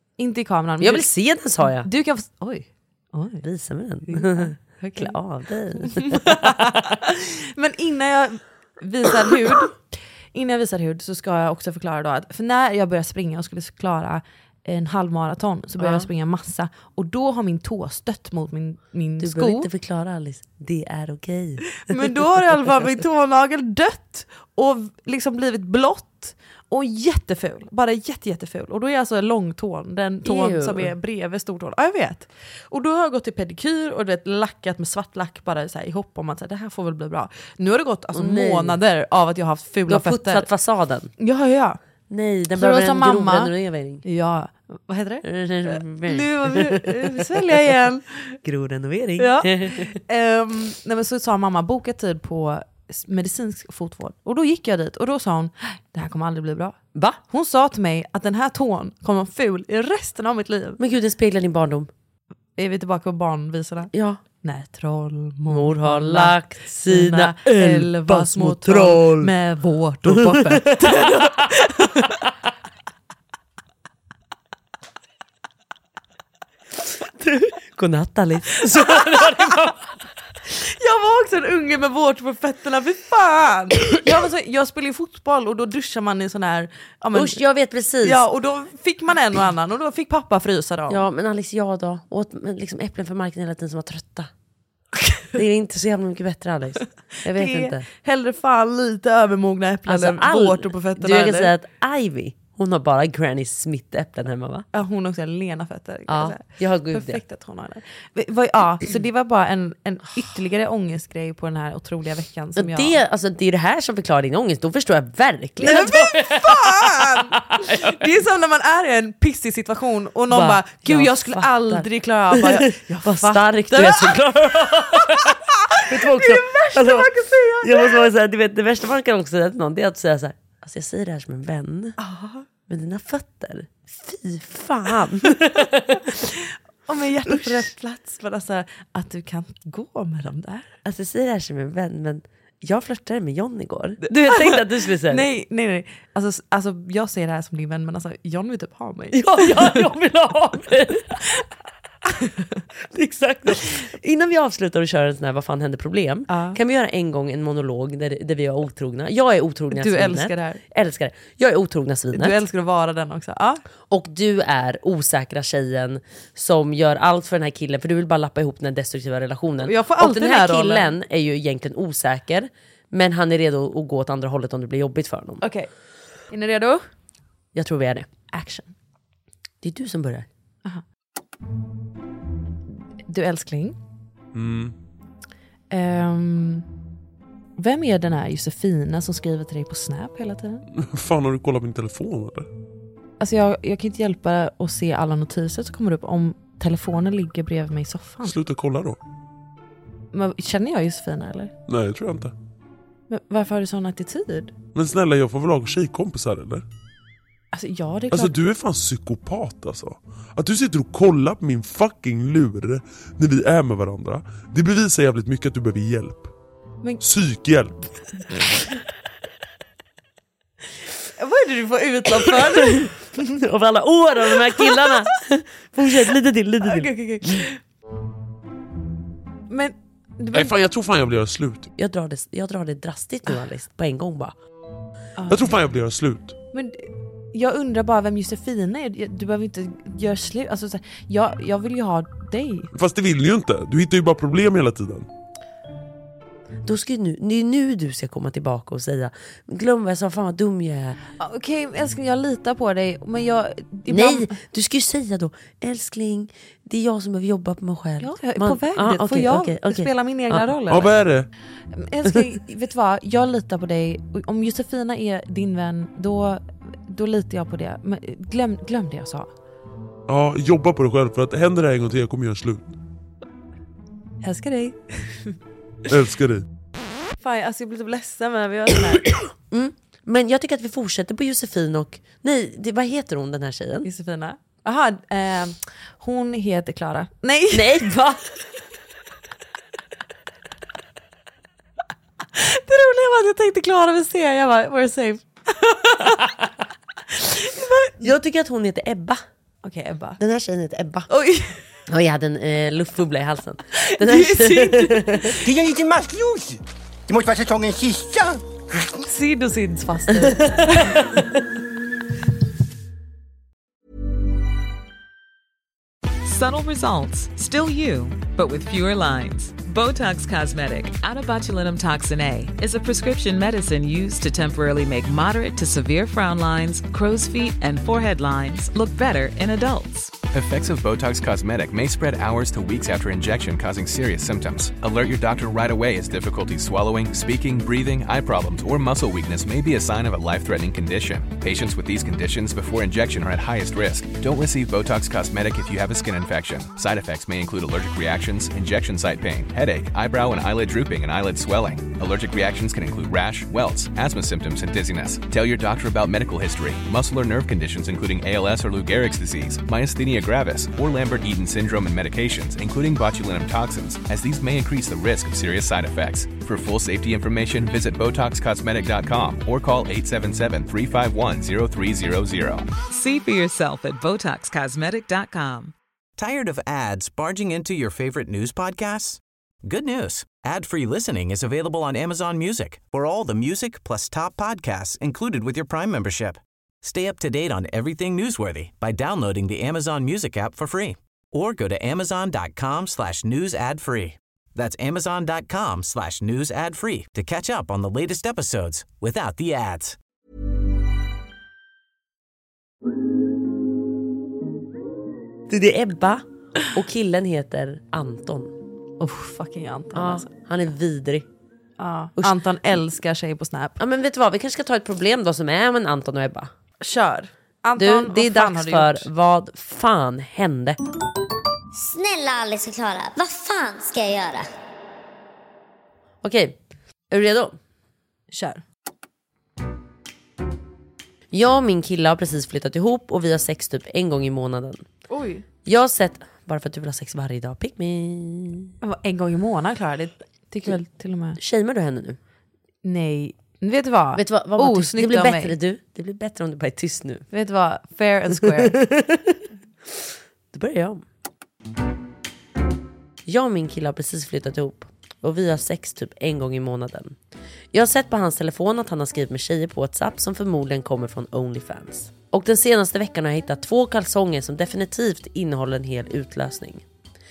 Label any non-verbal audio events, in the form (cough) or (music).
Inte i kameran. men Jag du- vill se den sa jag. Du kan få... Oj. Oj. Visa mig den. (laughs) Klä av (laughs) dig. Men innan jag (coughs) visar hud, innan jag visar hud så ska jag också förklara då att, för när jag började springa och skulle klara en halvmaraton så började Ja. jag springa massa och då har min tå stött mot min, min Du sko. behöver inte förklara Alice. Det är okej. (laughs) Men då har i alla fall min tånagel dött och liksom blivit blått och jätteful. Bara jätte, jätteful. Och då är jag alltså långtån, den tån Ew. som är bredvid stortån. Ja, jag vet. Och då har jag gått till pedikyr och du vet, lackat med svart lack bara så här, i hopp om att så här, det här får väl bli bra. Nu har det gått alltså, Åh, nej. månader av att jag har haft (laughs) Du fula har fötter. putsat fasaden. Ja, ja, Nej, den Så behöver då sa en grov mamma- (laughs) renovering. (laughs) ja. Vad heter det? Nu, nu, nu sväljer jag igen. grov renovering. (laughs) Ja. Ehm, nej men så sa mamma, boka tid på s- medicinsk fotvård. Och då gick jag dit och då sa hon, det här kommer aldrig bli bra. Va? Hon sa till mig att den här tån kommer vara ful i resten av mitt liv. Men gud, den speglar din barndom. Är vi tillbaka på barnvisorna? Ja. När trollmor Mor har lagt sina elva små troll. med vårtor på (laughs) fötterna. Godnatt (laughs) Alice. Jag var också en unge med vårtor på fötterna, fy (coughs) fan! Jag, var så, jag spelar ju fotboll och då duschar man i sån här... Ja, men, Usch, jag vet precis. ja, och då fick man en och annan och då fick pappa frysa dem. Ja, men Alice, jag då? Åt men liksom äpplen för marken hela tiden som (laughs) var trötta. Det är inte så jävla mycket bättre Alice. Jag vet Det är inte. Alltså, Hellre fan lite övermogna äpplen än all- vårtor på fötterna. Du, jag kan eller? säga att Ivy, hon har bara Granny Smith-äpplen hemma va? ja, hon har också lena fötter. kan Ja, säga. jag har gud det. Perfekt att hon har det. Vi- vad- Ja, så det var bara en, en ytterligare ångestgrej på den här otroliga veckan. Som Och jag... det, alltså, det är det här som förklarar din ångest, då förstår jag verkligen. Nej, men fan! Det är som när man är i en pissig situation och någon Bara, bara, gud jag jag, skulle fattar." aldrig klara av bara, (laughs) jag, jag Vad fattar." stark du är som (laughs) klarar av det. värsta man kan är säga. Alltså, Jag måste bara säga, du vet, det värsta man kan också säga till någon det är att säga så här, alltså jag säger det här som en vän, men dina fötter, fy (laughs) fan. Och med hjärtat på rätt plats. Bara så här, att du kan gå med dem där. Alltså jag säger det här som en vän, men jag flörtade med John igår. Du, jag tänkte att du skulle säga det. Nej, nej, nej. Alltså, s- alltså, jag ser det här som din vän, men alltså, John vill typ ha mig. Ja, ja, jag vill ha (laughs) mig. Det är Exakt. så. Innan vi avslutar och kör en sån här vad fan händer problem, Ja. kan vi göra en gång en monolog där, där vi är otrogna. Jag är otrogna Du svinet. älskar det här. Älskar det. Jag är otrogna svinet. Du älskar att vara den också. Ja. Och du är osäkra tjejen som gör allt för den här killen för du vill bara lappa ihop den här destruktiva relationen. Jag får och alltid den här den här killen rollen. är ju egentligen osäker men han är redo att gå åt andra hållet om det blir jobbigt för honom. Okej, är ni redo? Jag tror vi är det. action. Det är du som börjar. Du älskling, Mm. ehm, vem är den här Josefina som skriver till dig på Snap hela tiden? Fan har du kollat min telefon eller? Alltså jag, jag kan inte hjälpa att se alla notiser som kommer upp om telefonen ligger bredvid mig i soffan. Sluta kolla då. Men, känner jag Josefina eller? Nej det tror jag inte. Men, varför har du sån attityd? Men snälla jag får väl ha tjejkompisar eller? Alltså ja, det är klart. Alltså du är fan psykopat alltså. Att du sitter och kollar på min fucking lur när vi är med varandra. Det bevisar jävligt mycket att du behöver hjälp. Men- Psykhjälp. Vad är det du får utlopp för? (laughs) Av alla år av de här (laughs) killarna. Fortsätt lite till, Ah, lite till. Men Nej fan jag tror fan jag vill göra slut. jag drar det, jag drar det drastiskt Ah. nu Alice, på en gång bara. Jag tror fan jag vill göra slut. Men jag undrar bara vem Josefina är. Du behöver inte göra slut. Alltså, så här, jag, jag vill ju ha dig. Fast det vill du ju inte. Du hittar ju bara problem hela tiden. Då ska ju nu, det är nu du ska komma tillbaka och säga glöm vad jag sa, fan vad dum jag är. Ja, Okej älskling, jag litar på dig. Men jag... Nej, du ska ju säga då älskling, det är jag som behöver jobba på mig själv. Ja, jag är Man- på väg dit. Ja, Får okej, jag okej, okej. spela min egna roll? Ja vad är det? Älskling, vet du vad? Jag litar på dig. Om Josefina är din vän, då, då litar jag på det. Men glöm, glöm det jag sa. Ja jobba på dig själv för att händer det här en gång till jag kommer göra slut. Älskar dig. Älskar dig. Fan, alltså jag blir typ ledsen men vi gör så här. Mm. Men jag tycker att vi fortsätter på Josefin och, nej det, vad heter hon den här tjejen? Josefina? Jaha, eh, hon heter Klara. (laughs) Nej! Nej va? Det roliga var att jag tänkte Klara med C, jag bara we're safe. Jag tycker att hon heter Ebba. Okej Ebba. Den här tjejen heter Ebba. Oj! Och jag hade en eh, luftbubbla (laughs) i halsen. Den Det här är tjejen... Det är en liten maskros! Det måste vara säsongens sista! Sid och Sids (laughs) faster. Subtle results, still you, but with fewer lines. Botox Cosmetic, out of botulinum toxin A, is a prescription medicine used to temporarily make moderate to severe frown lines, crow's feet, and forehead lines look better in adults. Effects of Botox Cosmetic may spread hours to weeks after injection, causing serious symptoms. Alert your doctor right away as difficulties swallowing, speaking, breathing, eye problems, or muscle weakness may be a sign of a life threatening condition. Patients with these conditions before injection are at highest risk. Don't receive Botox Cosmetic if you have a skin infection. Side effects may include allergic reactions, injection site pain, headache, eyebrow and eyelid drooping, and eyelid swelling. Allergic reactions can include rash, welts, asthma symptoms, and dizziness. Tell your doctor about medical history, muscle or nerve conditions including ALS or Lou Gehrig's disease, myasthenia gravis, or Lambert-Eaton syndrome and medications including botulinum toxins, as these may increase the risk of serious side effects. For full safety information, visit BotoxCosmetic.com or call 877-351-0300. See for yourself at BotoxCosmetic.com. Tired of ads barging into your favorite news podcasts? Good news. Ad-free listening is available on Amazon Music. For all the music plus top podcasts included with your Prime membership. Stay up to date on everything newsworthy by downloading the Amazon Music app for free or go to amazon.com slash news ad free. That's amazon.com slash news ad free to catch up on the latest episodes without the ads. Det är Ebba och killen heter Anton. Oh, fucking Anton Ja, alltså. han är vidrig. Ja. Anton älskar sig på Snap. Ja men vet du vad, vi kanske ska ta ett problem då som är med Anton och Ebba. Kör. Anton, Du, det är vad fan har dags du för gjort? Vad fan hände? Snälla Alice och Klara, vad fan ska jag göra? Okej, är du redo? Kör. Jag och min kille har precis flyttat ihop och vi har sex typ en gång i månaden. Oj. Jag har sett, bara för att du vill ha sex varje dag, pick me. En gång i månaden Klara, det tycker väl till och med... Shamear du henne nu? Oh, Nej. Vet du vad? Vet du vad, vad var tyst? Osnyggt Det blir av bättre mig. du. Det blir bättre om du bara är tyst nu. Vet du vad? Fair and (laughs) square. Då börjar jag om. Jag och min kille har precis flyttat ihop och vi har sex typ en gång i månaden. Jag har sett på hans telefon att han har skrivit med tjejer på WhatsApp som förmodligen kommer från Onlyfans. Och den senaste veckan har jag hittat två kalsonger som definitivt innehåller en hel utlösning.